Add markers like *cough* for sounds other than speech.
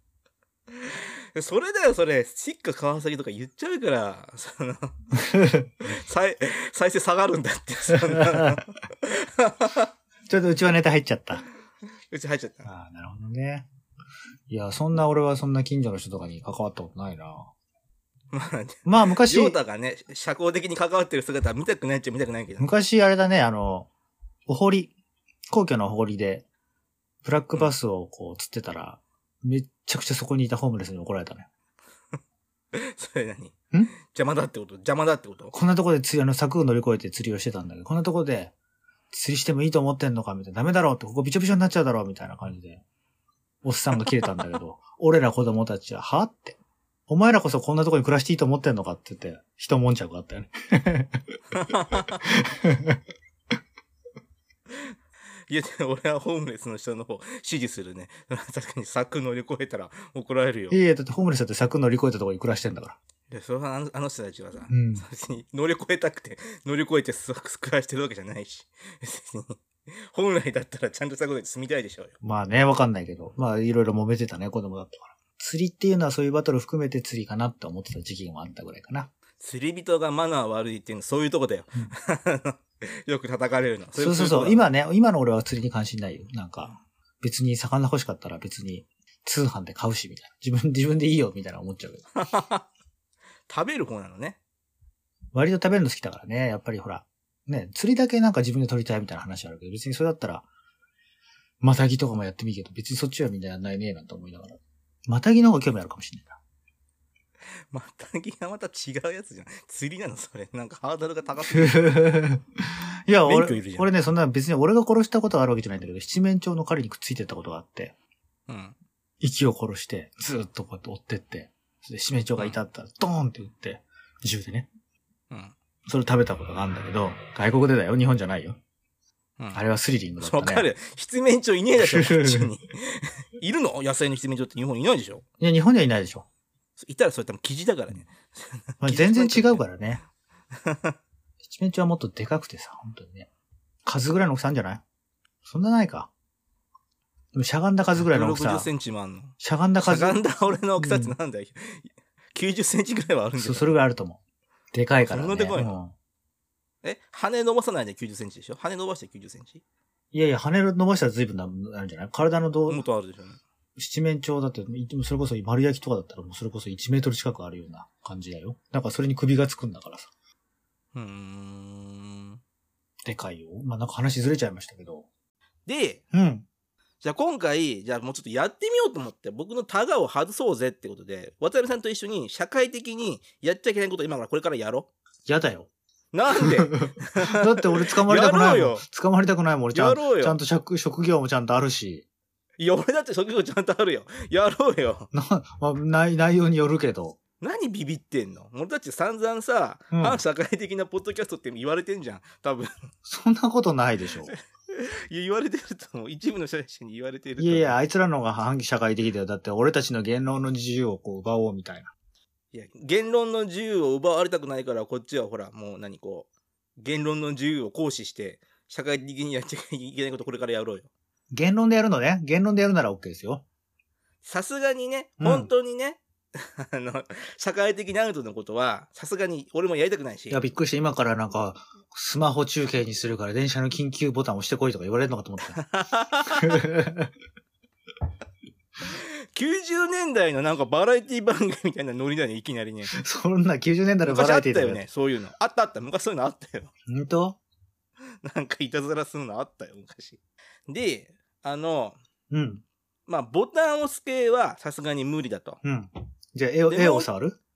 それだよ、それ。シック川崎とか言っちゃうから、その、再、再生下がるんだって、そ *laughs* んなちょっとうちはネタ入っちゃった。うち入っちゃった。ああ、なるほどね。いや、そんな俺はそんな近所の人とかに関わったことないな。まあ、まあ昔ジ、ョータがね、社交的に関わってる姿は見たくないっちゃ見たくないけど。昔あれだね、あの、お堀、皇居のお堀で、ブラックバスをこう釣ってたら、めっちゃくちゃそこにいたホームレスに怒られたね。それ何邪魔だってこと邪魔だってことこんなとこで釣り、あの、柵を乗り越えて釣りをしてたんだけど、こんなとこで釣りしてもいいと思ってんのかみたいな。ダメだろうって、ここびちょびちょになっちゃうだろうみたいな感じで、おっさんが切れたんだけど、 *laughs* 俺ら子供たちは、はって。お前らこそこんなとこに暮らしていいと思ってんのかって言って、一悶着があったよね。いや、でも俺はホームレスの人の方、支持するね。 *laughs* 確かに柵乗り越えたら怒られるよ。いやいや、だってホームレスだって柵乗り越えたとこに暮らしてんだから。でそれはあのあの人たちはさ、うん別に *laughs* 乗り越えたくて、乗り越えてす暮らしてるわけじゃないし、 *laughs* 別に、本来だったらちゃんとしたことで住みたいでしょうよ。まあね、わかんないけど。まあ、いろいろ揉めてたね、子供だったから。釣りっていうのはそういうバトル含めて釣りかなって思ってた時期もあったぐらいかな。釣り人がマナー悪いっていうのそういうとこだよ。 *laughs* よく叩かれるの。そうそうそう。いとこだ。今ね、今の俺は釣りに関心ないよ。なんか、別に魚欲しかったら別に通販で買うし、みたいな。自分、自分でいいよ、みたいな思っちゃうけど。食べる方なのね。割と食べるの好きだからね、やっぱりほら。ね、釣りだけなんか自分で取りたいみたいな話あるけど、別にそれだったら、マタギとかもやってもいいけど、別にそっちはみんなやんないね、なんて思いながら。マタギの方が興味あるかもしれないな。またぎがまた違うやつじゃん。釣りなのそれ。なんかハードルが高すぎる。いや、免許い俺るじ、ゃん俺ね、そんな別に俺が殺したことはあるわけじゃないんだけど、七面鳥の狩りにくっついてったことがあって、うん。息を殺して、ずーっとこうやって追ってって、それで、しめ鳥がいたったら、ドーンって撃って、銃でね。うん。それを食べたことがあるんだけど、外国でだよ、日本じゃないよ。うん。あれはスリリングだったわね。かる。七面鳥い *laughs* ねえでしょ、こっちに。いるの野生の七面鳥って日本いないでしょいや、日本にはいないでしょ。いたらそれ多分記事だからね。まあ、全然違うからね。一面ちはもっとでかくてさ、本当にね。数ぐらいの大きさあるんじゃないそんなないか。でもしゃがんだ数ぐらいの大き60さ。センチもあんの。しゃがんだしゃ数。がんだ俺の大きさってなんだよ。90センチぐらいはあるんだそよ。うそれぐらいあると思う。でかいからね。そんなでかいうんえ羽伸ばさないで90センチでしょ羽伸ばして90センチいやいや、羽伸ばしたら随分ななるんじゃない体のどうもっとあるでしょうね。七面鳥だって、いそれこそ丸焼きとかだったらもうそれこそ1メートル近くあるような感じだよ。だからそれに首がつくんだからさ。うーん。でかいよ。まあ、なんか話ずれちゃいましたけど。で、うん。じゃあ今回、じゃあもうちょっとやってみようと思って、僕のタガを外そうぜってことで、渡辺さんと一緒に社会的にやっちゃいけないことを今からこれからやろ嫌だ *laughs* よ。う。な *laughs* んでだって俺捕まりたくないもやろうんよ。捕まりたくないもん。俺ちゃやんろうちゃんよ。と職職業もちゃんとあるし。いや、俺だって職業ちゃんとあるよ。やろうよ。な、まあ、内内容によるけど。何ビビってんの俺たち散々さ、うん反社会的なポッドキャストって言われてんじゃん。多分。そんなことないでしょ。いや言われてると思う。 *laughs* 一部の社員に言われてるとい思う。やいや、あいつらの方が反社会的だよ。だって俺たちの言論の自由をこう奪おうみたいな。いや、言論の自由を奪われたくないから、こっちはほら、もう何こう、言論の自由を行使して、社会的にやっちゃいけないことこれからやろうよ。言論でやるのね。言論でやるなら OK ですよ。さすがにね、うん本当にね、 *laughs* あの、社会的なアウトのことは、さすがに俺もやりたくないしい、や、びっくりして、今からなんか、スマホ中継にするから電車の緊急ボタン押してこいとか言われるのかと思 *laughs* った。 90年代のなんかバラエティ番組みたいなノリだね、いきなりね。そんな90年代のバ昔ラあエっテたィーよね、そういうの。あったあった、昔そういうのあったよ。本当なんかいたずらするのあったよ、昔。で、あの、うん、まあ、ボタン押す系はさすがに無理だと。うん。じゃあ、絵を、でも絵を触るん